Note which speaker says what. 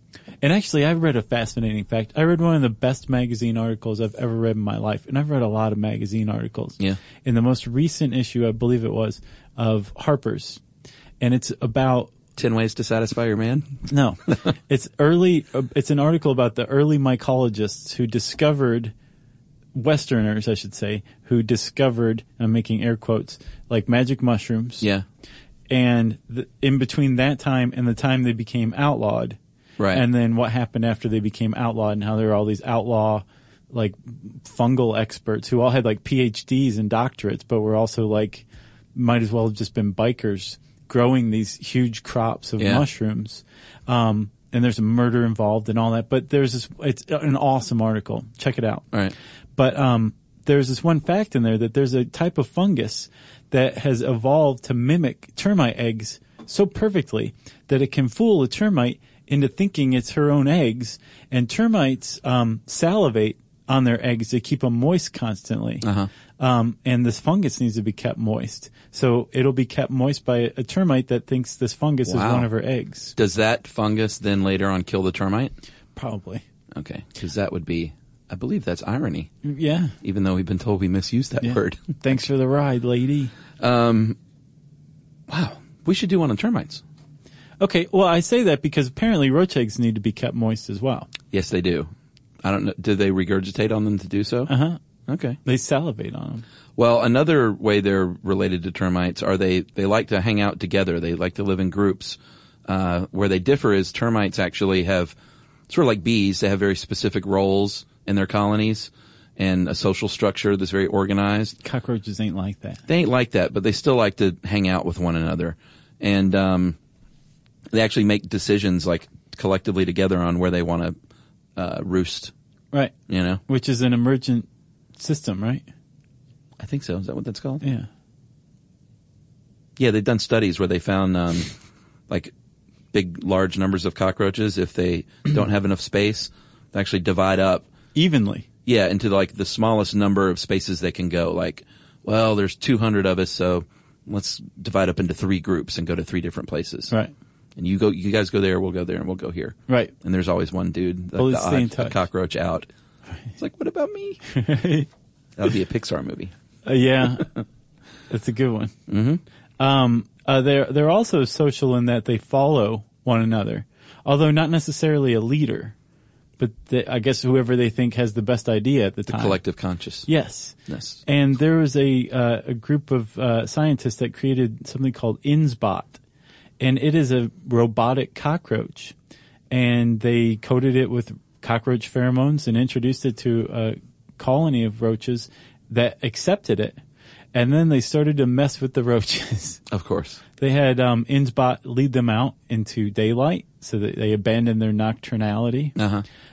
Speaker 1: And actually, I read a fascinating fact. I read one of the best magazine articles I've ever read in my life, and I've read a lot of magazine articles.
Speaker 2: Yeah.
Speaker 1: In the most recent issue, I believe it was of Harper's, and it's about
Speaker 2: Ten ways to satisfy your man.
Speaker 1: no, it's early. uh, It's an article about the early mycologists who discovered Westerners, I should say, who discovered. I'm making air quotes like magic mushrooms
Speaker 2: Yeah.
Speaker 1: and the, in between that time and the time they became outlawed,
Speaker 2: Right.
Speaker 1: And then what happened after they became outlawed, and how there were all these outlaw, like fungal experts who all had like PhDs and doctorates, but were also like might as well have just been bikers growing these huge crops of
Speaker 2: Yeah.
Speaker 1: mushrooms. Um, and there's a murder involved and all that, but there's this. It's an awesome article. Check it out.
Speaker 2: All right.
Speaker 1: But um, there's this one fact in there that there's a type of fungus that has evolved to mimic termite eggs so perfectly that it can fool a termite into thinking it's her own eggs. And termites um, salivate on their eggs to keep them moist constantly. Um, and this fungus needs to be kept moist. So it'll be kept moist by a termite that thinks this fungus is
Speaker 2: Wow.
Speaker 1: one of her eggs.
Speaker 2: Does that fungus then later on kill the termite?
Speaker 1: Probably.
Speaker 2: Okay. Because that would be, I believe that's irony,
Speaker 1: Yeah.
Speaker 2: even though we've been told we misuse that
Speaker 1: yeah.
Speaker 2: word.
Speaker 1: Thanks for the ride, lady.
Speaker 2: Wow. We should do one on termites.
Speaker 1: Okay, well, I say that because apparently roach eggs need to be kept moist as well.
Speaker 2: Yes, they do. I don't know. Do they regurgitate on them to do so?
Speaker 1: Uh huh.
Speaker 2: Okay.
Speaker 1: They salivate on them.
Speaker 2: Well, another way they're related to termites are they, they like to hang out together. They like to live in groups. Uh, where they differ is termites actually have sort of like bees. They have very specific roles in their colonies and a social structure that's very organized.
Speaker 1: Cockroaches ain't like that.
Speaker 2: they ain't like that, but they still like to hang out with one another, and um, they actually make decisions like collectively together on where they want to uh, roost.
Speaker 1: Right.
Speaker 2: You know,
Speaker 1: Which is an emergent system, right?
Speaker 2: I think so. Is that what that's called?
Speaker 1: Yeah.
Speaker 2: Yeah, they've done studies where they found um, like big, large numbers of cockroaches if they don't have enough space, they actually divide up.
Speaker 1: Evenly.
Speaker 2: Yeah, into like the smallest number of spaces they can go. Like, well, there's 200 of us, so let's divide up into three groups and go to three different places.
Speaker 1: Right.
Speaker 2: and you go, you guys go there, we'll go there, and we'll go here.
Speaker 1: Right.
Speaker 2: And there's always one dude, the,
Speaker 1: Well,
Speaker 2: the
Speaker 1: let's stay in
Speaker 2: odd- the
Speaker 1: touch.
Speaker 2: cockroach out. It's like, what about me? that would be a Pixar movie.
Speaker 1: Uh, yeah. That's a good one. Mm-hmm. Um, uh, they're, they're also social in that they follow one another, although not necessarily a leader, but they, I guess whoever they think has the best idea at the time.
Speaker 2: Collective conscious.
Speaker 1: Yes.
Speaker 2: Yes.
Speaker 1: And there was a uh, a group of uh, scientists that created something called Insbot, and it is a robotic cockroach, and they coated it with cockroach pheromones and introduced it to a colony of roaches that accepted it, and then they started to mess with the roaches.
Speaker 2: Of course.
Speaker 1: They had um, Insbot lead them out into daylight so that they abandoned their nocturnality.
Speaker 2: Uh huh.